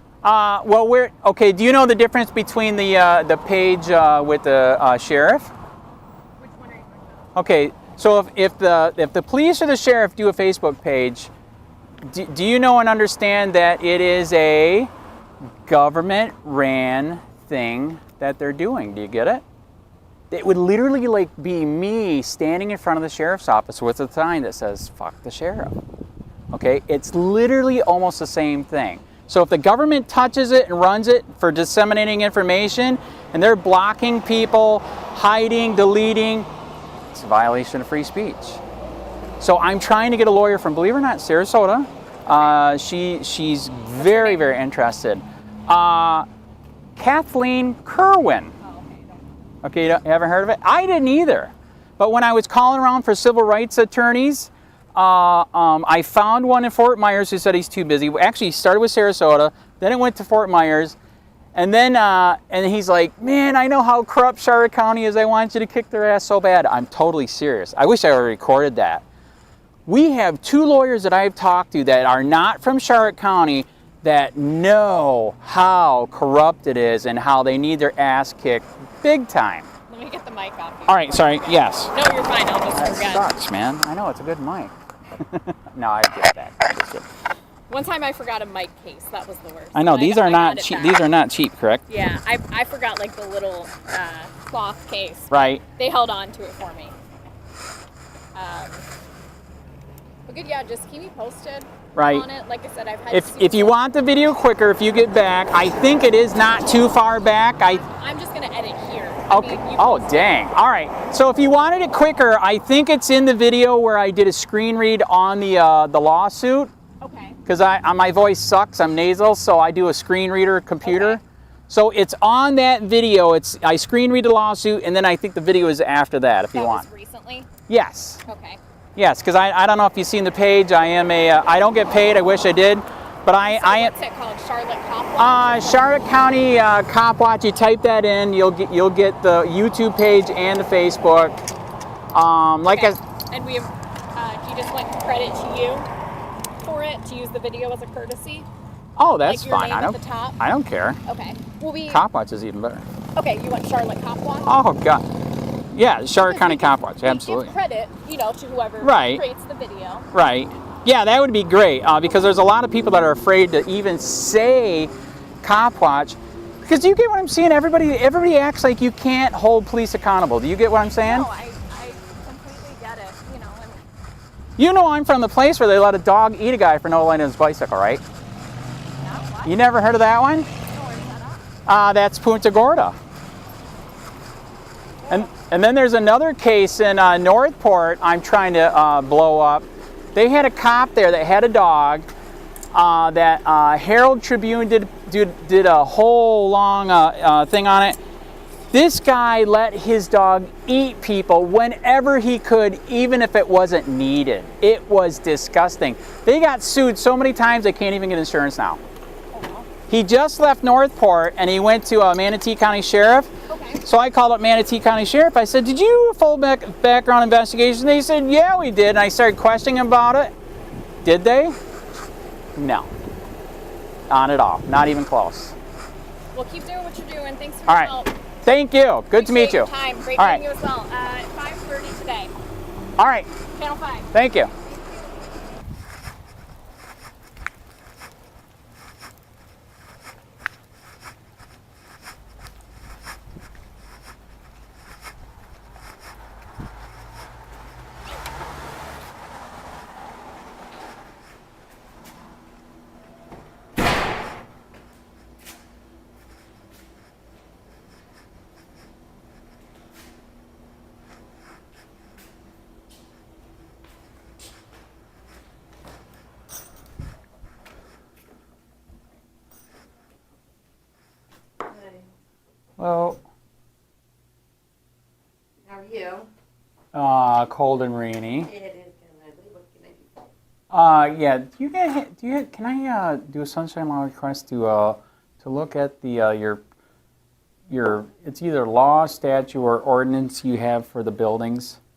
Uh, well, we're okay. Do you know the difference between the uh, the page uh, with the uh, sheriff? Which one are you talking about? Okay, so if, if the if the police or the sheriff do a Facebook page, do, do you know and understand that it is a government ran thing that they're doing? Do you get it? It would literally like be me standing in front of the sheriff's office with a sign that says "fuck the sheriff." Okay, it's literally almost the same thing. So if the government touches it and runs it for disseminating information, and they're blocking people, hiding, deleting, it's a violation of free speech. So I'm trying to get a lawyer from, believe it or not, Sarasota. Uh, she she's very very interested. Uh, Kathleen Kerwin. Oh, okay, you don't. Okay, you, don't, you haven't heard of it? I didn't either. But when I was calling around for civil rights attorneys, uh, um, I found one in Fort Myers who said he's too busy. Well, Actually, he started with Sarasota, then it went to Fort Myers, and then uh, and he's like, "Man, I know how corrupt Charlotte County is. I want you to kick their ass so bad." I'm totally serious. I wish I already recorded that. We have two lawyers that I've talked to that are not from Charlotte County that know how corrupt it is and how they need their ass kicked big time. Let me get the mic off. you. All right, sorry. Yes. No, you're fine. I'll just forget. Sucks, man. I know it's a good mic. no, I get that. I get it. One time I forgot a mic case. That was the worst. I know And these got- are I not got it cheap. back. These are not cheap, correct? Yeah, I, I forgot like the little uh, cloth case. Right. They held on to it for me. Um, but good, yeah. Just keep me posted Right. on it. Like I said, I've had. If if you super- want the video quicker, if you get back, I think it is not too far back. I I'm just gonna edit here. I Okay. mean, you Oh, post it. dang. All right. So if you wanted it quicker, I think it's in the video where I did a screen read on the uh, the lawsuit Okay. because I uh, my voice sucks. I'm nasal, so I do a screen reader computer. Okay. So it's on that video. It's I screen read the lawsuit, and then I think the video is after that. If you that want. was recently. Yes. Okay. Yes, because I, I don't know if you've seen the page. I am a uh, I don't get paid. I wish I did, but I So I am what's it called? Charlotte Copland. uh, Charlotte County uh, Cop Watch. You type that in, you'll get you'll get the YouTube page and the Facebook. Um, like okay. I, and we have. Uh, do you just want credit to you for it to use the video as a courtesy? oh that's like your fine. I Name At don't the top. I don't care. Okay. Well, we. Cop Watch is even better. Okay, you want Charlotte Cop Watch? Oh god, yeah, Charlotte County Cop Watch. We give Absolutely. credit, you know, to whoever Right. creates the video. Right. Yeah, that would be great uh, because there's a lot of people that are afraid to even say cop watch because do you get what I'm saying? Everybody, everybody acts like you can't hold police accountable. Do you get what I'm saying? No, Oh, I, I completely get it. You know, and You know I'm from the place where they let a dog eat a guy for no light on his bicycle, right? not why. You never heard of that one? that up. Uh, that's Punta Gorda. And, and then there's another case in uh, Northport I'm trying to uh, blow up. They had a cop there that had a dog uh, that uh, Herald Tribune did, did, did a whole long uh, uh, thing on it. This guy let his dog eat people whenever he could, even if it wasn't needed. It was disgusting. They got sued so many times they can't even get insurance now. Oh, well. He just left Northport and he went to uh, Manatee County Sheriff. Okay. So I called up Manatee County Sheriff. I said, "Did you do a full back- background investigation?" They said, "Yeah, we did." And I started questioning him about it. Did they? No. Not at all. Not even close. Well, keep doing what you're doing. Thanks for All your right. help. Thank you. Good to meet Appreciate you. your Time. Great All meeting you right. as well. Uh, at 5:30 today, All right. Channel 5. Thank you. Well, How are you? uh, cold and rainy. It is kind of ugly. What can I do? Uh, yeah. Do you get? Do you? Can I uh, do a sunshine law request to uh, to look at the uh, your your? It's either law, statute, or ordinance you have for the buildings.